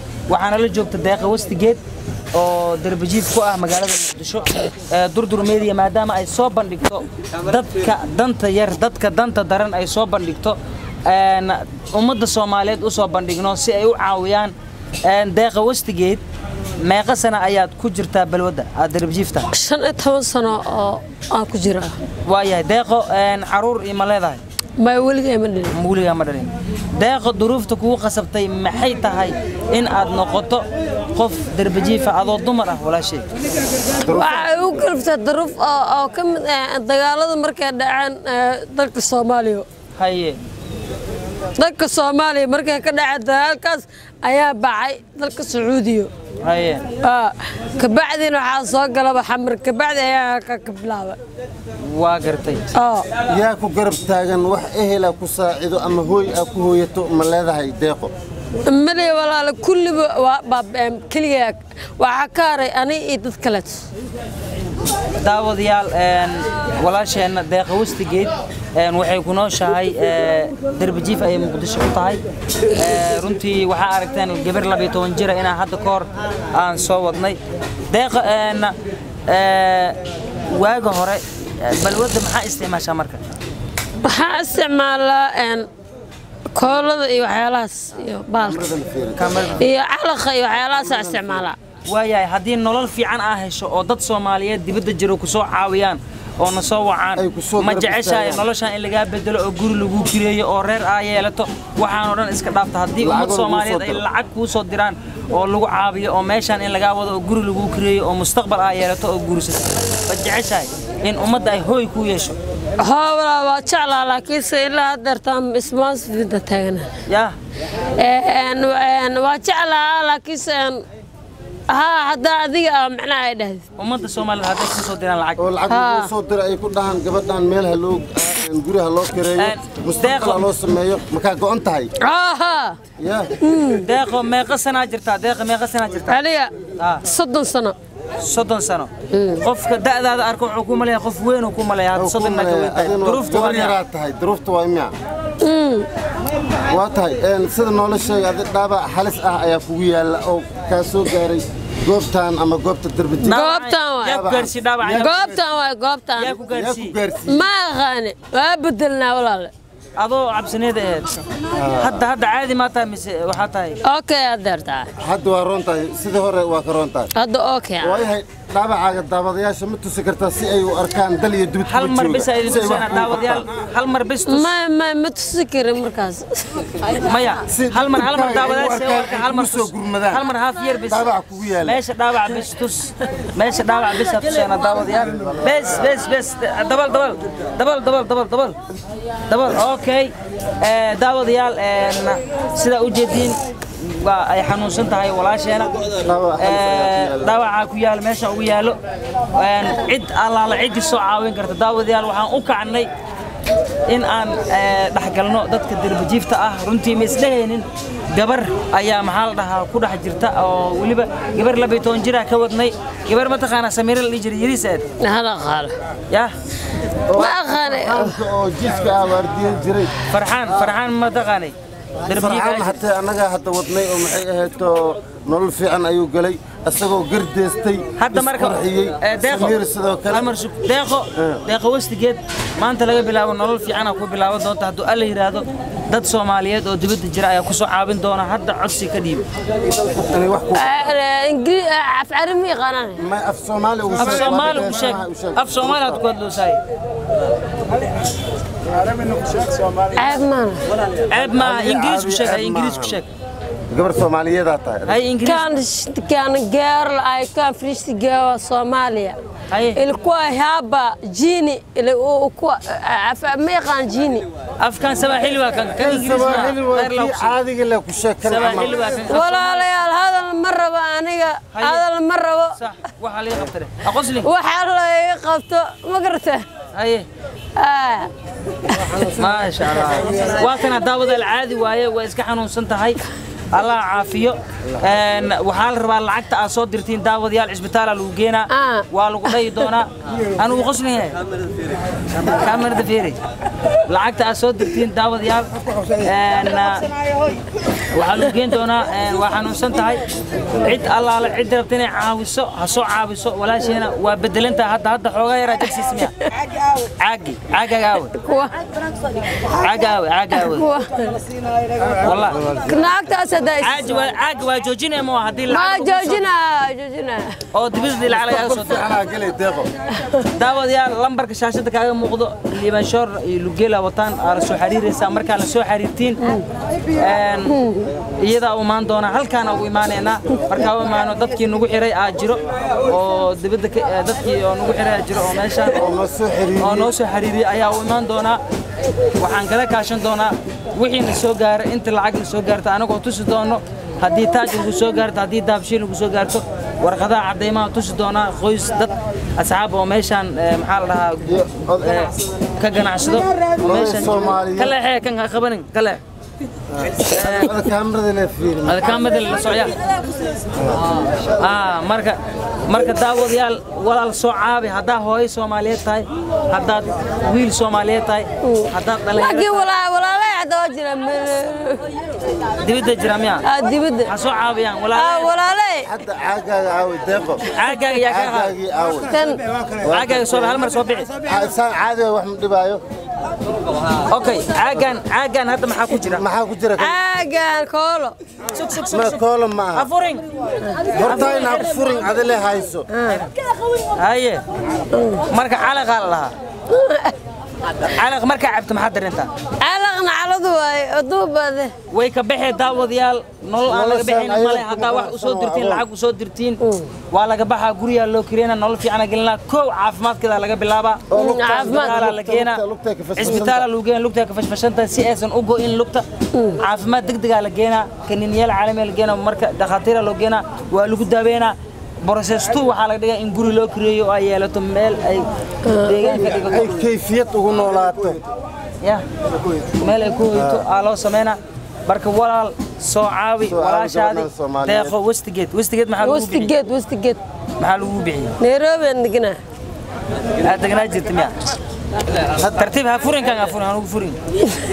waxaana la joogta deeqa wastigeed oo darbajiif ku ah magaalada muqdisho. Durdur media maadaama ay soo bandhigto dadka danta yar dadka danta daran ay soo bandhigto ummadda soomaaliyeed u soo bandhigno si ay u caawiyaan deeqa wastigeed. Meeqa sana ayaad ku jirtaa balwadda aad darbajiifta? Shan iyo toban sano oo aan ku jira. Waayahay deeqo carruur iyo ma leedahay weligaa ma dhalin deeqo duruufta kugu qasabtay maxay tahay in aad noqoto qof darbajiifa adoo dumar ah walaashay? Waxay u galabtaa daruuf oo ka mid ah dagaalada markay dhaceen dalka soomaaliya. Haye dalka soomaaliya markay ka dhaceen dagaalkaas ayaa bacay dalka sacuudiya haye. Kabacdina waxaa soo galaba xamar kabacdi ayaa ka ka bilaaba waa gartay. Yaa ku garab taagan wax ehela ku saacido ama hooy aa ku hooyato ma leedahay deeqo? Mali walaale kulliba waa baabeen keliya waxaa ka haray ani iyo dad kaleet daawadayaal walaasheenna deeqa wastigeed waxay ku nooshahay darbajiif ayay muqdisho ku tahay. Runtii waxaa aragteen gabar labiyo toban jira inaan hadda ka hor aan soo wadnay. Deeqa waaga hore balwadda maxaa isticmaashaa marka? Waxaa isticmaalaa koolada iyo waxyaalahaas iyo baalka. Iyo calaqa iyo waxyaalahaasa isticmaalaa waayahay haddii nolol fiican aa hesho oo dad soomaaliyeed dibadda jiro ku soo caawiyaan oo na soo wacaan ma jeceshahay noloshaan in lagaa bedelo oo guri laguu kireeyo oo reer aa yeelato? Waxaanoo dhan iska dhaafta haddii ummad soomaaliyeed ay lacag kuu soo diraan oo lagu caabiyo oo meeshaan in lagaa wado oo guri laguu kireeyo oo mustaqbal aa yeelato oo guursato ma jeceshahay in ummadda ay hooy kuu yeesho? Haa walaa waa jeclaa laakiinse ilaa haddeertaan ismaasfida taagana. Yaa waa jeclaa laakiinse haa haddaa adiga ah macnaha ay dhahdid ummadda soomaaliyeed hadday kuu soo diraan lacag. Oo lacag lagu soo dira ay ku dhahaan gabadhan meel ha loo guri ha loo kireeyo mustaqbal loo sameeyo makaa go'on tahay? Haa yaa deeqo meeqa sanaa jirtaa deeqa meeqa sanaa jirtaa Ah. soddon sano. Soddon sano. Qofka da'daada arko wuxuu ku malaya qof weyn uu ku malaya hadda soddon baa ka weyn tahay. duruufta waa yaraa tahay duruufta waa miya waa tahay sida noola sheegay adi dhaabac halis ah ayaa kugu yaalla oo kaa soo gaaray goobtan ama goobta darbajiif Goobtaan waay. goobtaan goobtaan ma aqaani waa bedelnaa walaale. Adoo cabsaneeda aheed hadda hadda caadi maa tahay mise waxaa tahay? Okay adeertaa hadda waa roon tahay. Sidii hore waa ka roon tahay. Hadda okay waayahay dhaabacaaga daawadayaasha ma tusi kartaa si ay u arkaan dal iyo dibad hal mar bis ay kugu daawadayaal hal mar bis tus ma ma ma tusi karin markaas. Maya hal mar hal mar dadkaaga ay arkaan hal mar soo gurmadaan. hal mar haaf year bis Dhaawac kugu yaalla. meesha dhaawac bis tus meesha dhaawac bis aad tuseena daawadayaal bes bes bes. Dabal dabal. Dabal dabal dabal dabal. Dabal okay. Ee daawadayaal ee sida u jeediin waa ay xanuunsan tahay walaasheena. Dhaawac halis ayaa ku dhaawacaa yaalla meesha ugu yaalo. Een, cid allaala ciddii soo caawin karta. Daawadayaal waxaan u kacnay in aan ee, dhexgalno dadka derbajiifta ah. Runtii ma isdhehaynin gabar ayaa maxaa la dhahaa ku dhex jirta oo weliba gabar labiyo toban jiraa ka wadnay. Gabar mataqaanaa samiira la dhihi jiray? Yariis aad hada qaala yaa ma aqaani Qaanka oo jiiska ah waardiyan jiray. Farxaan farxaan ma taqaanay farxaan hatee annagaa hadda wadnay oo maxay ahayd oo nolol fiican ayuu galay isagoo gardeestay hadda marka isqurxiyey ee, deeqo wastigeed maanta laga bilaabo nolol fiicana ku bilaaban doonta. Hadduu alla yidhaahdo dad soomaaliyeed oo dibadda jira ayaa ku soo caawin doona hadda codsi ka dhiib. Inay wax ku ingiriis af soomaali soomaali aad ku hadloosaay ceeb maaha ingiriis ku sheeg ingiriis ku sheeg gabar soomaaliyeed aad tahay. Girl I come from Gawa Somalia ilikuwa hapa jini ilikuwa ma yaqaan jini afkan sabaaxili waa kan kan ingiriisna qeer la caadiga la ku sheekan walaalayaal hadal ma rabo aniga hadal ma rabo. Waxa la qabtay aqosli waxa la qabto ma garta. Haye ما شاء الله وكان داود العادي وايه واسكحنون سنتهي allah caafiyo. Waxaa la rabaa lacagta aad soo dirtiin daawadayaal cisbitaala lagu geenaa Ah. waa lagu dhayi doonaa. Anugu qoslihe kaamirada fiiri. Lacagta aad soo dirtiin daawadayaal waxaa lagu geen doonaa. Waa xanuunsan tahay. Cid allaale cid rabta inay caawiso ha soo caawiso walaasheena waa bedelantaa hadda hadda xoogaa yaraa jagsiis miya caagi caagaga aawe. Kuwa caaga waa joojinaya ma haddii lacag joojina joojina. Oo dibisdii lacag lagaa soo diro anaa gelay deeqo. Daawadayaal lambarka shaashada kaaga muuqdo liiban shoor iyo lugeela wataan aa la soo xiriiraysaa. Markaa la soo xiriirtiin Een, iyadaa u imaan doonaa halkaana ugu imaanaynaa markaa u imaano dadkii nagu xiray aa jiro. Oo dibadda dadkii oo nagu xiray aa jiro oo meeshaan oo noo soo xiriiriyey oo noo soo xiriiriyey ayaa u imaan doonaa waxaan kala kaashan doonaa wixii na soo gaaray inta lacag na soo gaarta anagoo tusi doono. Haddii taaj lagu soo gaarto haddii daabshiil lagu soo gaarto warqadaha caddaymaha tusi doonaa qoys dad asxaab oo meeshaan eh, maxaa la dhahaa eh, ka ganacsado. Oo meeshaan Soomaaliyeed. ka leexee kan ha qabanin ka la socya. Ah. Marka marka daawadayaal walaal soo caabi haddaa hooyo soomaaliyeed tahay haddaad wiil soomaaliyeed tahay haddaad waa jira miya ah dibadda ha soo caabiyaan ah walaal walaalay. Hadda caagaaga aaway deeqo. Caagaaga yaa kaa caagaaga soo hal mar soo bixi. Isaan caadiga wax ma dhibaayo okay caagan caagan hadda maxaa ku jira? Maxaa ku jira? Kan? aagan koolo. Sug sug sug ma koola ma aha. Afurin horta inaad furin adile hayso. Haye marka calaqaa la lahaa. Calaq markaa cabto maxaa dareentaa waaye aduu baade way ka baxee daawadayaal. Nolol aan laga bixin male haddaa wax u soo dirtiin lacag u soo dirtiin. Waa laga baxaa guryaa loo kireyna nolol fiicana gelinaa. Kow caafimaadkeeda laga bilaabaa. Lugta- isbitaala la lugta- keenaa lugta- lugtay ka fashfashanta. isbitaala lagu geena lugta ka fashfashanta si aysan u go'in lugta. Caafimaad degdegaa la keenaa kaniiniyaal caalamiya la keenaa marka dhakhaatiira loo keenaa waa lagu daaweynaa. Brosestu waxaa laga dhigaa in guri loo kireeyo oo ay yeelato meel ay deegaan ka dhigato. ay kayfiyad ugu noolaato ya. Meel ay ku hoyto aa loo sameynaa marka walaal soo caawi walaashaadi. deeqo westigeed westigeed maxaa wastigeed wastigeed maxaa lagu bixiyey? Nairobi aan deganaa aad degnaa jirta miya? Tartiib ha furinkan ha furin hanugu furin.